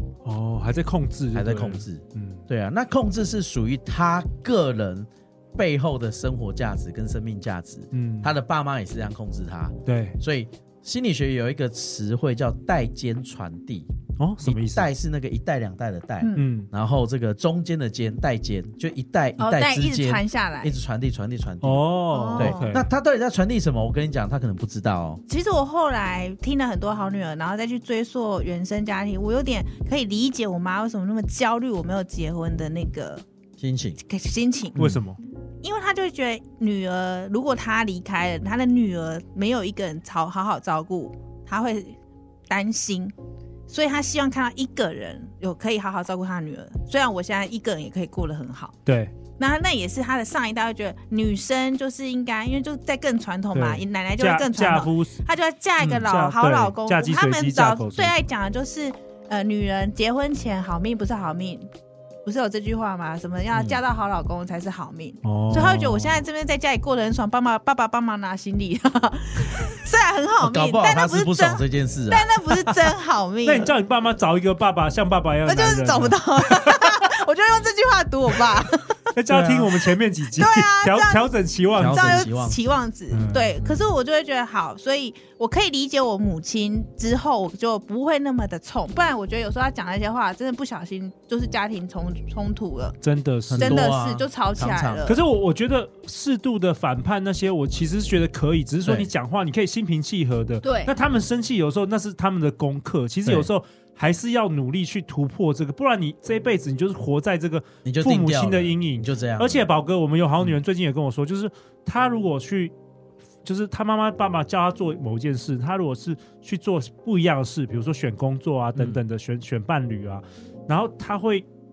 哦，还在控制，还在控，制。嗯，对啊，那控制是属于他个人背后的生活价值跟生命价值，嗯他的爸妈也是这样控制他，对所以。心理学有一个词汇叫“代间传递”，哦，什么意思一？代是那个一代两代的代，嗯嗯，然后这个中间的间代间，就一代一哦，代但之一直间、传下来一。直传递传递传递。哦，对 OK 那他到底在传递什么？我跟你讲，他可能不知道哦。其实我后来听了很多好女儿，然后再去追溯原生家庭，我有点可以理解我妈为什么那么焦虑，我没有结婚的那个心情心情。为什么？因为他就会觉得女儿如果他离开了，他的女儿没有一个人照好好照顾，他会担心，所以他希望看到一个人有可以好好照顾他的女儿。虽然我现在一个人也可以过得很好，对那那也是他的上一代会觉得女生就是应该，因为就在更传统嘛，对奶奶就会嫁更传嫁统，夫她就要嫁一个嗯老、嫁好对老公。嫁鸡他随们鸡早嫁狗随最爱讲的就是，呃，女人结婚前好命不是好命，不是有这句话吗？什么要嗯嫁到好老公才是好命。哦，所以他会觉得我现在这边在家里过得很爽，帮忙爸爸帮忙拿行李， 虽然很好哦搞命不，好哦但他那是不是爽真，这件事啊 但。那不是真好命。那你叫你爸妈找一个爸爸像爸爸一样那的就男人啊，是 找不到， 我就用这句话堵我爸。那就要听我们前面几集，对啊调这样调整期望调这整值，样期望就期望值嗯，对。可是我就会觉得好，所以我可以理解我母亲之后，我就不会那么的冲。不然我觉得有时候她讲那些话，真的不小心就是家庭冲冲突了，真的是很多啊真的是就吵起来了。可是我我觉得适度的反叛那些，我其实是觉得可以，只是说对你讲话你可以心平气和的。对那他们生气有时候那是他们的功课，其实对有时候还是要努力去突破这个，不然你这一辈子你就是活在这个你就父定母掉亲的了阴影你。就这样了，嗯而且宝哥，我们有好女人最近也跟我说，就是她如果去，就是她妈妈爸爸叫她做某件事，她如果是去做不一样的事，比如说选工作啊等嗯等的，选选伴侣啊，然后她会